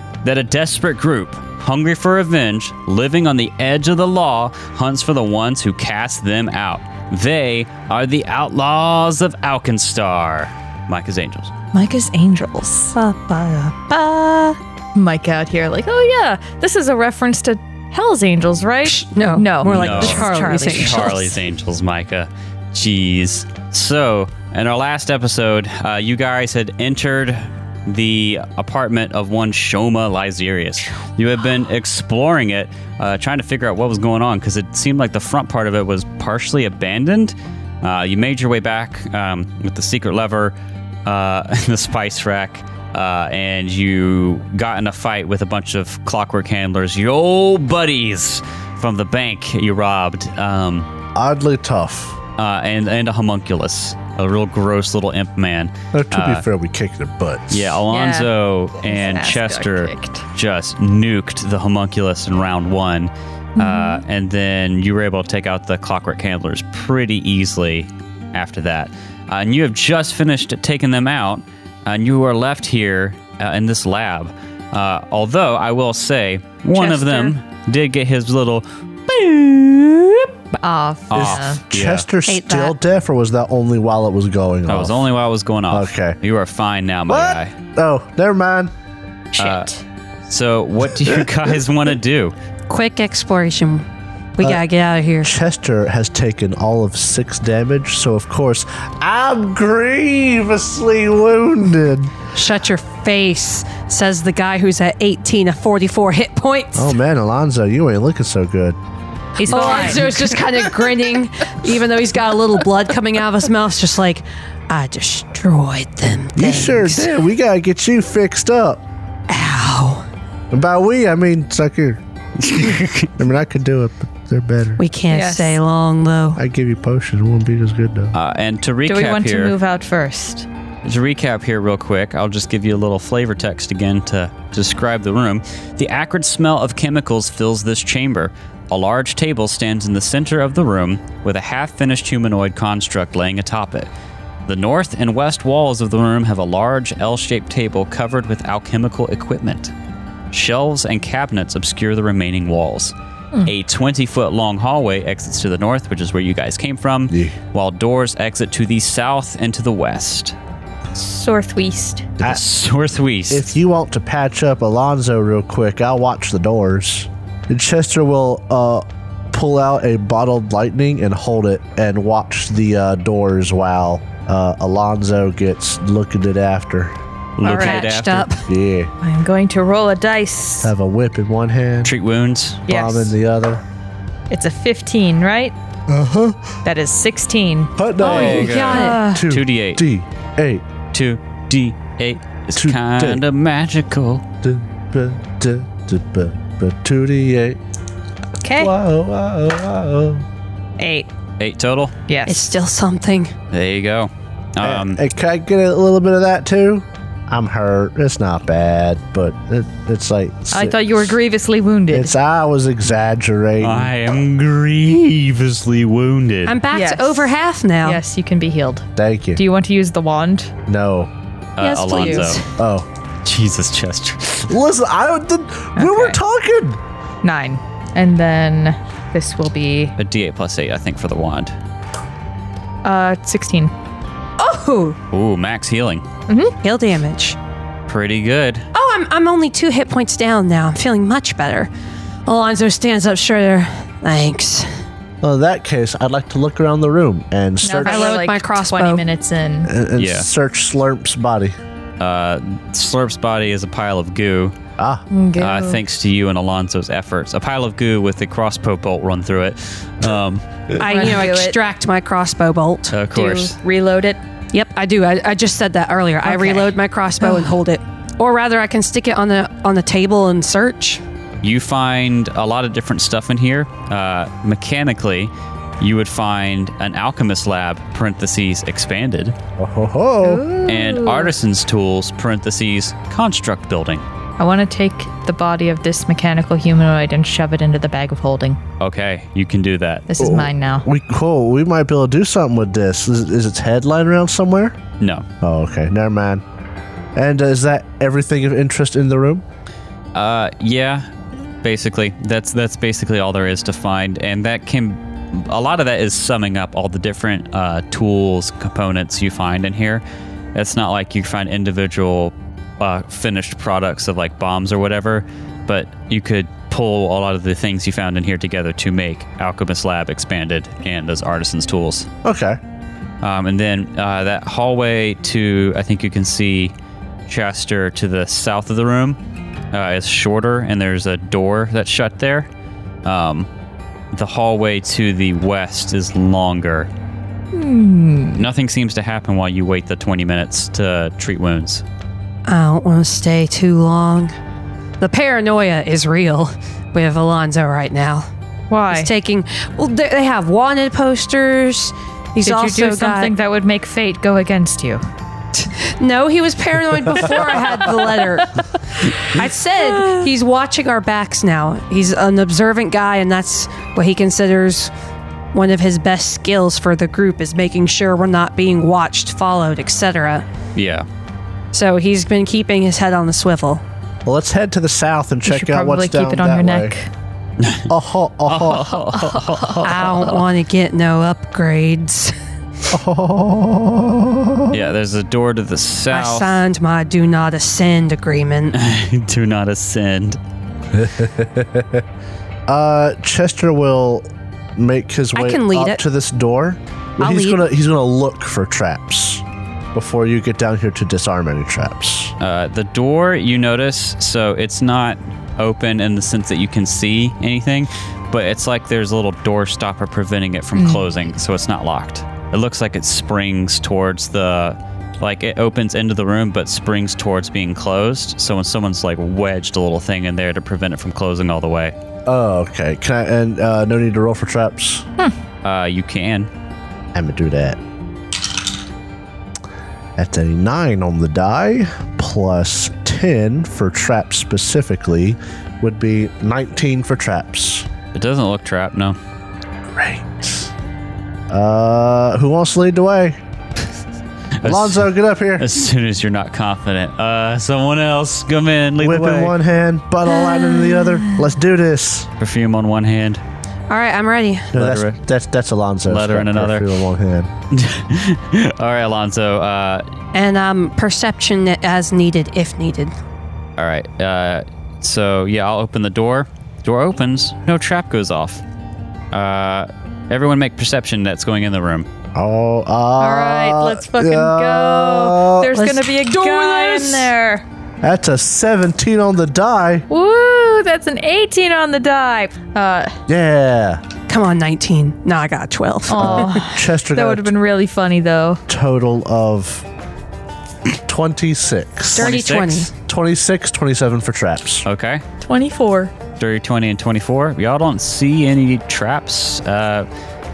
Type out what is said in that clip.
that a desperate group, hungry for revenge, living on the edge of the law, hunts for the ones who cast them out. They are the outlaws of Alkenstar. Micah's Angels. Micah's angels. Ba, ba, ba. Mike out here, like, oh yeah, this is a reference to Hell's Angels, right? no, no, more like No. Charlie's Angels. Charlie's Angels, Micah. Jeez. So, in our last episode, uh, you guys had entered the apartment of one Shoma Lyserius. You had been exploring it, uh, trying to figure out what was going on because it seemed like the front part of it was partially abandoned. Uh, you made your way back um, with the secret lever uh, and the spice rack. Uh, and you got in a fight with a bunch of clockwork handlers, your old buddies from the bank you robbed. Um, Oddly tough. uh, and and a homunculus, a real gross little imp man. Now, to be fair, we kicked their butts. Uh, Yeah, Alonzo and His ass got Chester kicked. just nuked the homunculus in round one, uh, Mm-hmm. and then you were able to take out the clockwork handlers pretty easily after that. Uh, and you have just finished taking them out, and you are left here uh, in this lab. Uh, although I will say, one of Chester. them did get his little Off. off. Yeah. Chester Hate still that. deaf, or was that only while it was going That off? was only while I was going off. Oh. Okay. You are fine now, my What? guy. Oh, never mind. Shit. So, what do you guys want to do? Quick exploration. Uh, We gotta get out of here. Chester has taken all of six damage, so of course, I'm grievously wounded. Shut your face, says the guy who's at 18 of 44 hit points. Oh man, Alonzo, you ain't looking so good. He's fine. Alonzo's just kind of grinning, even though he's got a little blood coming out of his mouth. Just like, I destroyed them. You sure things." did. We gotta get you fixed up. Ow. And by we, I mean sucker. I mean I could do it, but they're better. We can't Yes. stay long, though. I give you potions, it won't be as good though. Uh, and to recap Do we want here, to move out first? To recap here, real quick, I'll just give you a little flavor text again to describe the room. The acrid smell of chemicals fills this chamber. A large table stands in the center of the room with a half finished humanoid construct laying atop it. The north and west walls of the room have a large L shaped table covered with alchemical equipment. Shelves and cabinets obscure the remaining walls. A 20 foot long hallway exits to the north, which is where you guys came from, while doors exit to the south and to the west. Southwest. To the northwest. If you want to patch up Alonzo real quick, I'll watch the doors. And Chester will uh, pull out a bottled lightning and hold it and watch the uh, doors while uh, Alonzo gets looked at after. Look right. at Patched after. up. Yeah. I'm going to roll a dice. Have a whip in one hand, Treat wounds. bomb in yes. the other. It's a 15, right? Uh Uh-huh. huh. That is 16. Hot dog. you uh, You got it. Two 2d8. D eight. 2d8 is Two D- kind of magical. Du- bu- du- du- bu- bu- Two D eight. Okay. Wow, wow, wow. Eight. Eight total. Yes. It's still something. There you go. Um, Hey, can I get a little bit of that too? I'm hurt. It's not bad, but it, it's like I thought you were grievously wounded. It's I was exaggerating. am grievously wounded. I'm back Yes. to over half now. yes, you can be healed. Thank you. Do you want to use the wand? no. uh, Yes, please. Alonzo. Oh, Jesus, Chester. listen. I did. We were Okay. talking. Nine. And then this will be A d8 plus 8, I think, for the wand. uh 16. Oh, Ooh, max healing. heal damage. Pretty good. Oh, I'm, I'm only two hit points down now. I'm feeling much better. Alonzo stands up straighter. Thanks. Well, in that case, I'd like to look around the room and search that I we're load my crossbow. 20 minutes in. and, and Yeah. search Slurp's body. Uh, Slurp's body is a pile of goo, Ah, Mm. uh, thanks to you and Alonzo's efforts. A pile of goo with a crossbow bolt run through it. Um, I, you know, Do it. extract my crossbow bolt. of course. reload it. Yep, I do. I, I just said that earlier. I Okay. reload my crossbow and hold it, or rather, I can stick it on the on the table and search. You find a lot of different stuff in here. Uh, mechanically, you would find an alchemist lab, parentheses, expanded, oh, ho, ho. and artisan's tools, parentheses, construct building. I want to take the body of this mechanical humanoid and shove it into the bag of holding. Okay, you can do that. This is Oh. mine now. we cool. We might be able to do something with this. Is, is its head lying around somewhere? No. Oh, okay. Never mind. And uh, is that everything of interest in the room? Uh, yeah, basically. That's that's basically all there is to find, and that can. A lot of that is summing up all the different uh, tools, components you find in here. It's not like you find individual uh, finished products of like bombs or whatever, but you could pull a lot of the things you found in here together to make Alchemist Lab expanded and those artisans tools. Okay. Um, and then uh, that hallway to, I think you can see Chester to the south of the room uh, is shorter, and there's a door that's shut there. Um, the hallway to the west is longer. Nothing seems to happen while you wait the 20 minutes to treat wounds. I don't want to stay too long. The paranoia is real with Alonzo right now. Why? He's taking. Well, they they have wanted posters. He's Did you also do something that would make fate go against you? Got, no, he was paranoid before I had the letter. I said he's watching our backs now. He's an observant guy, and that's what he considers one of his best skills for the group is making sure we're not being watched, followed, etc. Yeah. So he's been keeping his head on the swivel. Well, let's head to the south and You check should out probably what's down keep it on that your way. neck. Oh, ho, oh, ho. I don't want to get no upgrades. Uh-huh. Yeah, there's a door to the I south. signed my do not ascend agreement. Do not ascend. Uh, Chester will make his I way can lead up it. to this door. But I'll he's lead. gonna he's gonna look for traps before you get down here to disarm any traps. Uh, the door, you notice, so it's not open in the sense that you can see anything, but it's like there's a little door stopper preventing it from closing, so it's not locked. It looks like it springs towards the, like it opens into the room, but springs towards being closed. So when someone's like wedged a little thing in there to prevent it from closing all the way, Oh, okay. Can I and uh, no need to roll for traps? uh, you can. I'm gonna do that. That's a nine on the die, plus ten for traps specifically, would be nineteen for traps. It doesn't look trapped, no. Great. Uh, who wants to lead the way? Alonzo, get up here. As soon as you're not confident, uh, someone else come in, lead Whip the way. in one hand, bottle of wine in the other. Let's do this. Perfume on one hand. All right, I'm ready. No, Letter that's, that's that's Alonzo. Letter in another. In one hand. All right, Alonzo. Uh, And um, perception as needed, if needed. All right. Uh, so yeah, I'll open the door. Door opens. No trap goes off. Uh, everyone make perception that's going in the room. Oh, uh, all All right, let's fucking go. There's Let's gonna be a do guy this. in there. That's a 17 on the die. Woo, that's an 18 on the die. Uh, Yeah. Come on, 19. No, I got a 12. oh, Chester that got would a have been really funny though. total of 26. Dirty 26. 20. 26, 27 for traps. Okay. 24. Dirty 20 and 24. Y'all don't see any traps. Uh,